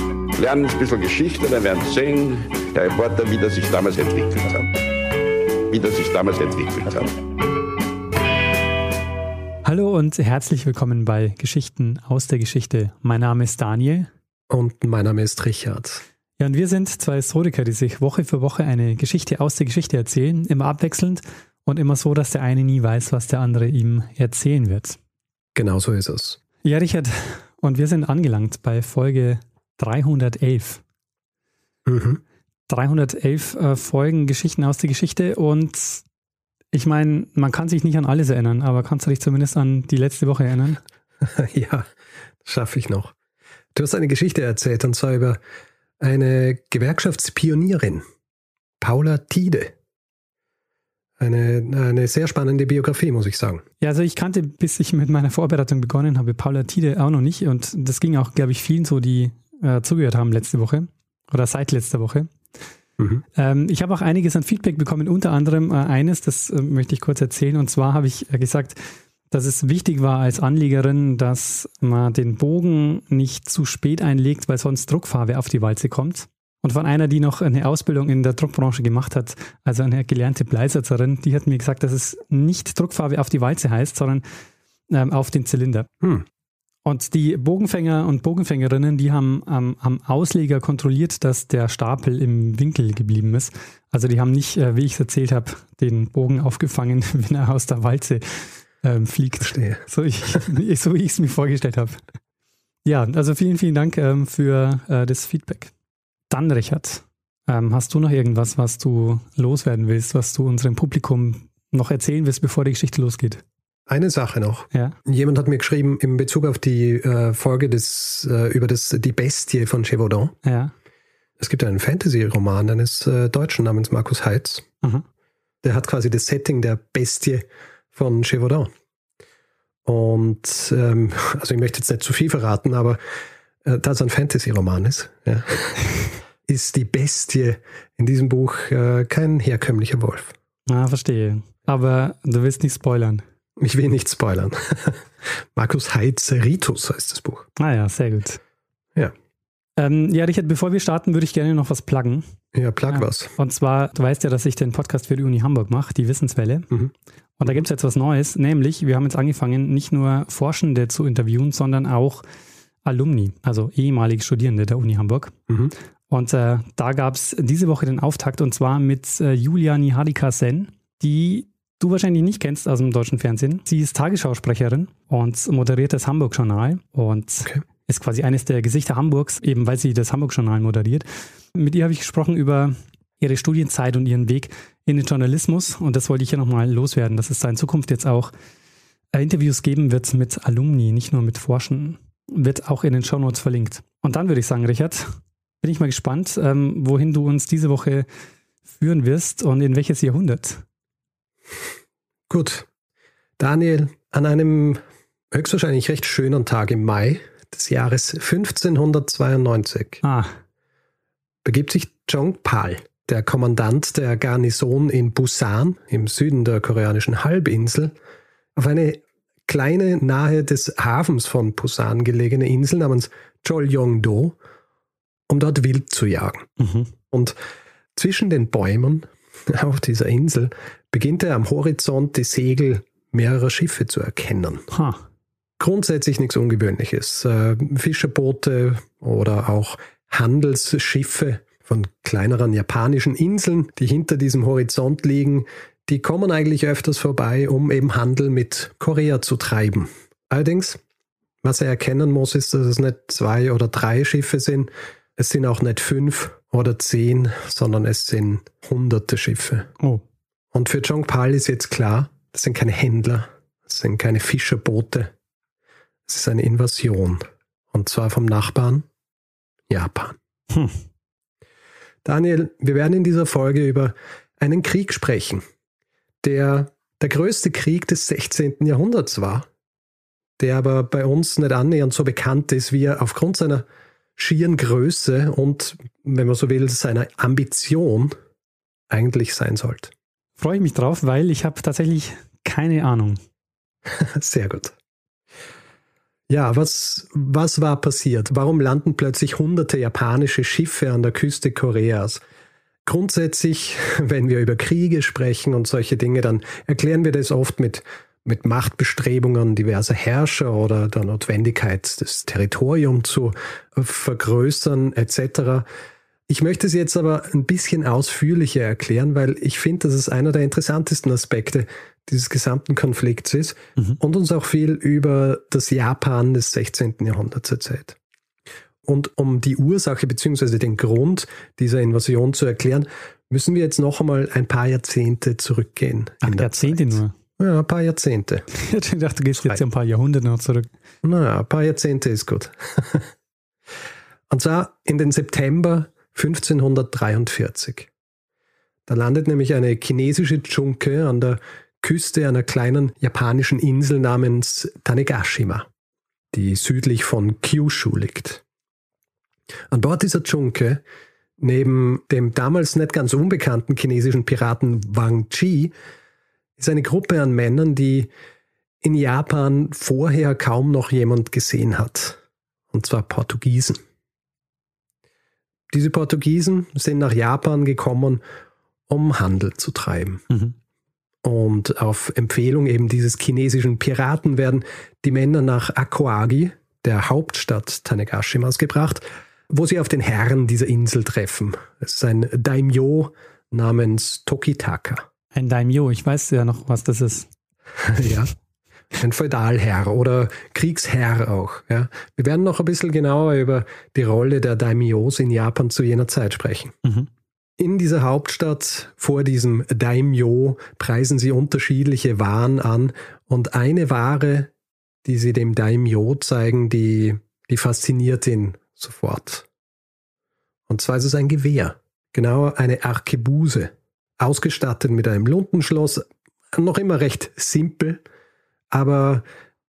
Lernen ein bisschen Geschichte, dann werden Sie sehen, Herr Reporter, wie das sich damals entwickelt hat. Wie das sich damals entwickelt hat. Hallo und herzlich willkommen bei Geschichten aus der Geschichte. Mein Name ist Daniel. Und mein Name ist Richard. Ja, und wir sind zwei Historiker, die sich Woche für Woche eine Geschichte aus der Geschichte erzählen, immer abwechselnd und immer so, dass der eine nie weiß, was der andere ihm erzählen wird. Genau so ist es. Ja, Richard, und wir sind angelangt bei Folge 311. Mhm. 311 äh, Folgen Geschichten aus der Geschichte und ich meine, man kann sich nicht an alles erinnern, aber kannst du dich zumindest an die letzte Woche erinnern? ja, schaffe ich noch. Du hast eine Geschichte erzählt und zwar über eine Gewerkschaftspionierin, Paula Tiede. Eine, eine sehr spannende Biografie, muss ich sagen. Ja, also ich kannte, bis ich mit meiner Vorbereitung begonnen habe, Paula Tiede auch noch nicht. Und das ging auch, glaube ich, vielen so, die äh, zugehört haben letzte Woche oder seit letzter Woche. Mhm. Ähm, ich habe auch einiges an Feedback bekommen, unter anderem äh, eines, das äh, möchte ich kurz erzählen. Und zwar habe ich äh, gesagt, dass es wichtig war als Anlegerin, dass man den Bogen nicht zu spät einlegt, weil sonst Druckfarbe auf die Walze kommt. Und von einer, die noch eine Ausbildung in der Druckbranche gemacht hat, also eine gelernte Bleisetzerin, die hat mir gesagt, dass es nicht Druckfarbe auf die Walze heißt, sondern ähm, auf den Zylinder. Hm. Und die Bogenfänger und Bogenfängerinnen, die haben ähm, am Ausleger kontrolliert, dass der Stapel im Winkel geblieben ist. Also die haben nicht, äh, wie ich es erzählt habe, den Bogen aufgefangen, wenn er aus der Walze ähm, fliegt. Verstehe. So, ich, so wie ich es mir vorgestellt habe. Ja, also vielen, vielen Dank ähm, für äh, das Feedback. Dann, Richard, ähm, hast du noch irgendwas, was du loswerden willst, was du unserem Publikum noch erzählen willst, bevor die Geschichte losgeht? Eine Sache noch. Ja. Jemand hat mir geschrieben in Bezug auf die äh, Folge des, äh, über das, die Bestie von Chevaudan. Ja. Es gibt einen Fantasy-Roman eines äh, Deutschen namens Markus Heitz. Mhm. Der hat quasi das Setting der Bestie von Chevaudan. Und ähm, also ich möchte jetzt nicht zu viel verraten, aber da es ein Fantasy-Roman ist, ja, ist die Bestie in diesem Buch äh, kein herkömmlicher Wolf. Ah, verstehe. Aber du willst nicht spoilern. Ich will nicht spoilern. Markus Heitz Ritus heißt das Buch. Ah ja, sehr gut. Ja. Ähm, ja, Richard, bevor wir starten, würde ich gerne noch was pluggen. Ja, plug ja. was. Und zwar, du weißt ja, dass ich den Podcast für die Uni Hamburg mache, die Wissenswelle. Mhm. Und da gibt es jetzt was Neues, nämlich wir haben jetzt angefangen, nicht nur Forschende zu interviewen, sondern auch Alumni, also ehemalige Studierende der Uni Hamburg. Mhm. Und äh, da gab es diese Woche den Auftakt und zwar mit äh, Julia Niharika Sen, die du wahrscheinlich nicht kennst aus dem deutschen Fernsehen. Sie ist Tagesschausprecherin und moderiert das Hamburg-Journal und okay. ist quasi eines der Gesichter Hamburgs, eben weil sie das Hamburg-Journal moderiert. Mit ihr habe ich gesprochen über ihre Studienzeit und ihren Weg in den Journalismus und das wollte ich hier nochmal loswerden, dass es da in Zukunft jetzt auch äh, Interviews geben wird mit Alumni, nicht nur mit Forschenden, wird auch in den Shownotes verlinkt. Und dann würde ich sagen, Richard, bin ich mal gespannt, ähm, wohin du uns diese Woche führen wirst und in welches Jahrhundert. Gut. Daniel, an einem höchstwahrscheinlich recht schönen Tag im Mai des Jahres 1592 ah. begibt sich Zhong Pal, der Kommandant der Garnison in Busan im Süden der koreanischen Halbinsel, auf eine kleine, nahe des Hafens von Busan gelegene Insel namens Cholyong-do, um dort wild zu jagen. Mhm. Und zwischen den Bäumen auf dieser Insel beginnt er am Horizont die Segel mehrerer Schiffe zu erkennen. Ha. Grundsätzlich nichts Ungewöhnliches. Äh, Fischerboote oder auch Handelsschiffe von kleineren japanischen Inseln, die hinter diesem Horizont liegen, die kommen eigentlich öfters vorbei, um eben Handel mit Korea zu treiben. Allerdings, was er erkennen muss, ist, dass es nicht zwei oder drei Schiffe sind. Es sind auch nicht fünf oder zehn, sondern es sind hunderte Schiffe. Oh. Und für Zhong Pal ist jetzt klar, das sind keine Händler, das sind keine Fischerboote. Es ist eine Invasion. Und zwar vom Nachbarn Japan. Hm. Daniel, wir werden in dieser Folge über einen Krieg sprechen, der der größte Krieg des 16. Jahrhunderts war, der aber bei uns nicht annähernd so bekannt ist, wie er aufgrund seiner schieren Größe und, wenn man so will, seiner Ambition eigentlich sein sollte. Freue ich mich drauf, weil ich habe tatsächlich keine Ahnung. Sehr gut. Ja, was, was war passiert? Warum landen plötzlich hunderte japanische Schiffe an der Küste Koreas? Grundsätzlich, wenn wir über Kriege sprechen und solche Dinge, dann erklären wir das oft mit, mit Machtbestrebungen diverser Herrscher oder der Notwendigkeit, das Territorium zu vergrößern etc. Ich möchte es jetzt aber ein bisschen ausführlicher erklären, weil ich finde, dass es einer der interessantesten Aspekte dieses gesamten Konflikts ist mhm. und uns auch viel über das Japan des 16. Jahrhunderts erzählt. Und um die Ursache bzw. den Grund dieser Invasion zu erklären, müssen wir jetzt noch einmal ein paar Jahrzehnte zurückgehen. Ach, Jahrzehnte Zeit. nur? Ja, ein paar Jahrzehnte. ich dachte, du gehst jetzt ein paar Jahrhunderte noch zurück. Naja, ein paar Jahrzehnte ist gut. Und zwar in den September 1543. Da landet nämlich eine chinesische Junke an der Küste einer kleinen japanischen Insel namens Tanegashima, die südlich von Kyushu liegt. An Bord dieser Junke, neben dem damals nicht ganz unbekannten chinesischen Piraten Wang Chi, ist eine Gruppe an Männern, die in Japan vorher kaum noch jemand gesehen hat. Und zwar Portugiesen. Diese Portugiesen sind nach Japan gekommen, um Handel zu treiben. Mhm. Und auf Empfehlung eben dieses chinesischen Piraten werden die Männer nach Akoagi, der Hauptstadt Tanegashimas, gebracht, wo sie auf den Herrn dieser Insel treffen. Es ist ein Daimyo namens Tokitaka. Ein Daimyo, ich weiß ja noch, was das ist. ja. Ein Feudalherr oder Kriegsherr auch. Ja. Wir werden noch ein bisschen genauer über die Rolle der Daimyos in Japan zu jener Zeit sprechen. Mhm. In dieser Hauptstadt vor diesem Daimyo preisen sie unterschiedliche Waren an und eine Ware, die sie dem Daimyo zeigen, die, die fasziniert ihn sofort. Und zwar ist es ein Gewehr, genauer eine Arkebuse, ausgestattet mit einem Lundenschloss, noch immer recht simpel, aber